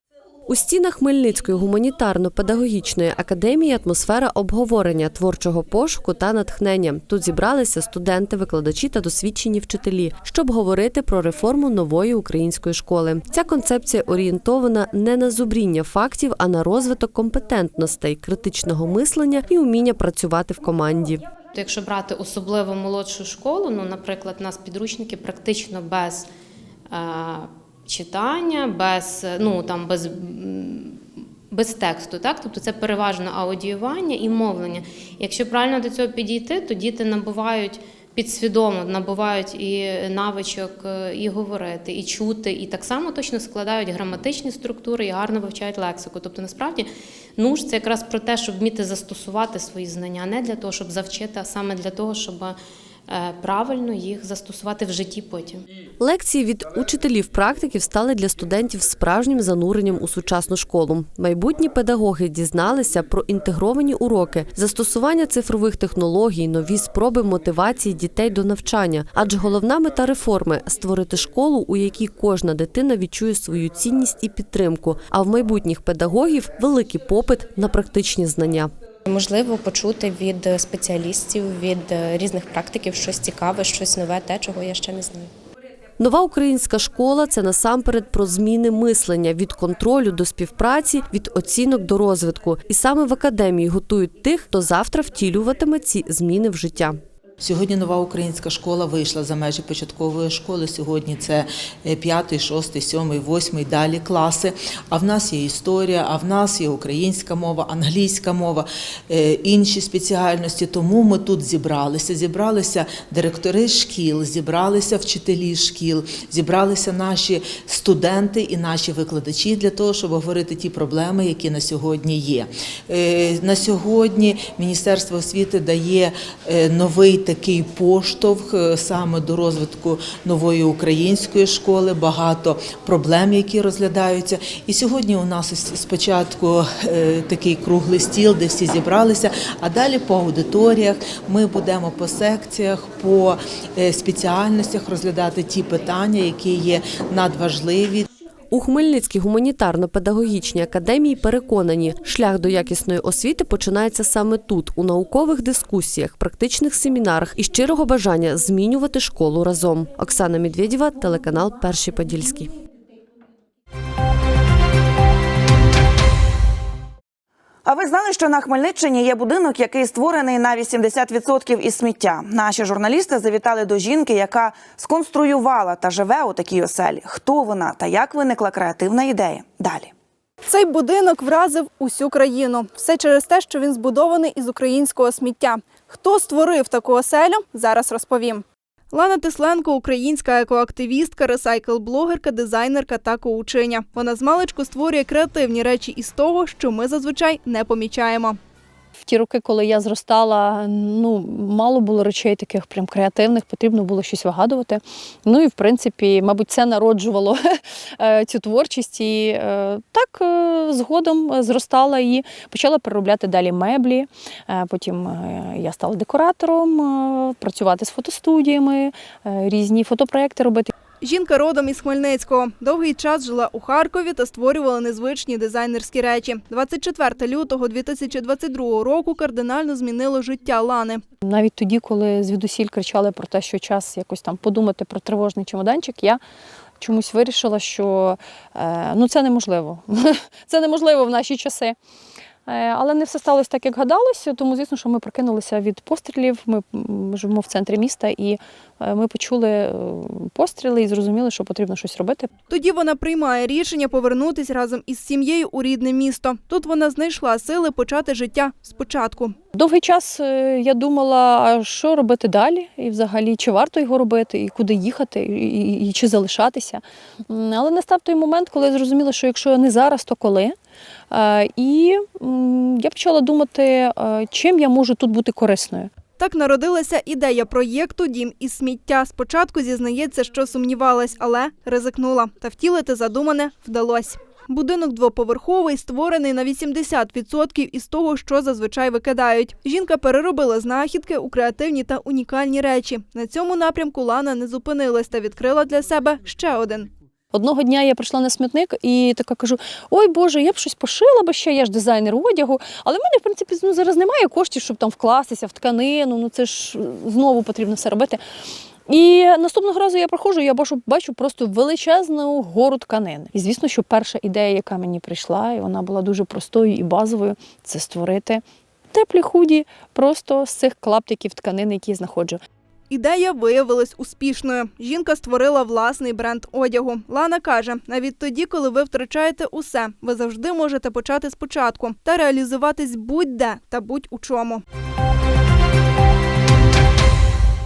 У стінах Хмельницької гуманітарно-педагогічної академії атмосфера обговорення творчого пошуку та натхнення. Тут зібралися студенти, викладачі та досвідчені вчителі, щоб говорити про реформу нової української школи. Ця концепція орієнтована не на зубріння фактів, а на розвиток компетентностей, критичного мислення і уміння працювати в команді. Якщо брати особливо молодшу школу, ну, наприклад, у нас підручники практично без е, читання, без, е, ну, там, без, без тексту, так? тобто це переважно аудіювання і мовлення. Якщо правильно до цього підійти, то діти набувають підсвідомо, набувають і навичок е, і говорити, і чути, і так само точно складають граматичні структури і гарно вивчають лексику. Тобто, насправді, нуж це якраз про те, щоб вміти застосувати свої знання, не для того, щоб завчити, а саме для того, щоб е, правильно їх застосувати в житті потім. Лекції від учителів-практиків стали для студентів справжнім зануренням у сучасну школу. Майбутні педагоги дізналися про інтегровані уроки, застосування цифрових технологій, нові спроби мотивації дітей до навчання. Адже головна мета реформи створити школу, у якій кожна дитина відчує свою цінність і підтримку. А в майбутніх педагогів великий попит на практичні знання. Можливо, почути від спеціалістів, від різних практиків щось цікаве, щось нове, те, чого я ще не знаю. Нова українська школа це насамперед про зміни мислення від контролю до співпраці, від оцінок до розвитку. І саме в академії готують тих, хто завтра втілюватиме ці зміни в життя. Сьогодні нова українська школа вийшла за межі початкової школи. Сьогодні це 5, 6, 7, 8, далі класи. А в нас є історія, а в нас є українська мова, англійська мова, е, інші спеціальності. Тому ми тут зібралися. Зібралися директори шкіл, зібралися вчителі шкіл, зібралися наші студенти і наші викладачі для того, щоб говорити ті проблеми, які на сьогодні є. Е, На сьогодні Міністерство освіти дає е, новий такий поштовх е, саме до розвитку нової української школи, багато проблем, які розглядаються. І сьогодні у нас спочатку е, такий круглий стіл, де всі зібралися, а далі по аудиторіях ми будемо по секціях, по е, спеціальностях розглядати ті питання, які є надважливі. У Хмельницькій гуманітарно-педагогічній академії переконані, шлях до якісної освіти починається саме тут, у наукових дискусіях, практичних семінарах і щирого бажання змінювати школу разом. Оксана Медведєва, телеканал Перший Подільський. А ви знали, що на Хмельниччині є будинок, який створений на 80% із сміття? Наші журналісти завітали до жінки, яка сконструювала та живе у такій оселі. Хто вона та як виникла креативна ідея? Далі. Цей будинок вразив усю країну. Все через те, що він збудований із українського сміття. Хто створив таку оселю, зараз розповім. Лана Тисленко – українська екоактивістка, ресайкл-блогерка, дизайнерка та коучиня. Вона з маличку створює креативні речі із того, що ми зазвичай не помічаємо. В ті роки, коли я зростала, ну мало було речей таких прям креативних, потрібно було щось вигадувати. Ну і в принципі, мабуть, це народжувало е, цю творчість. І е, так е, згодом зростала і почала переробляти далі меблі. Потім я стала декоратором, працювати з фотостудіями, різні фотопроекти робити. Жінка родом із Хмельницького. Довгий час жила у Харкові та створювала незвичні дизайнерські речі. 24 лютого 2022 року кардинально змінило життя Лани. Навіть тоді, коли звідусіль кричали про те, що час якось там подумати про тривожний чемоданчик, я чомусь вирішила, що е, ну це неможливо. це неможливо в наші часи. Е, Але не все сталося так, як гадалося, тому звісно, що ми прокинулися від пострілів. Ми живемо в центрі міста, і ми почули е, постріли і зрозуміли, що потрібно щось робити. Тоді вона приймає рішення повернутись разом із сім'єю у рідне місто. Тут вона знайшла сили почати життя спочатку. Довгий час е, я думала, що робити далі, і взагалі чи варто його робити, і куди їхати, і, і, і чи залишатися. Але настав той момент, коли я зрозуміла, що якщо не зараз, то коли. Е, І я почала думати, е, чим я можу тут бути корисною. Так народилася ідея проєкту Дім із сміття. Спочатку зізнається, що сумнівалась, але ризикнула. Та втілити задумане вдалося. Будинок двоповерховий, створений на 80% із того, що зазвичай викидають. Жінка переробила знахідки у креативні та унікальні речі. На цьому напрямку Лана не зупинилась та відкрила для себе ще один. Одного дня я прийшла на смітник і така кажу: ой Боже, я б щось пошила би ще, я ж дизайнер одягу. Але в мене, в принципі, ну, зараз немає коштів, щоб там вкластися в тканину. Ну це ж знову потрібно все робити. І наступного разу я проходжу, я бачу, бачу просто величезну гору тканин. І звісно, що перша ідея, яка мені прийшла, і вона була дуже простою і базовою, це створити теплі худі просто з цих клаптиків тканин, які знаходжу. Ідея виявилась успішною. Жінка створила власний бренд одягу. Лана каже: навіть тоді, коли ви втрачаєте усе, ви завжди можете почати спочатку та реалізуватись будь-де та будь-у чому.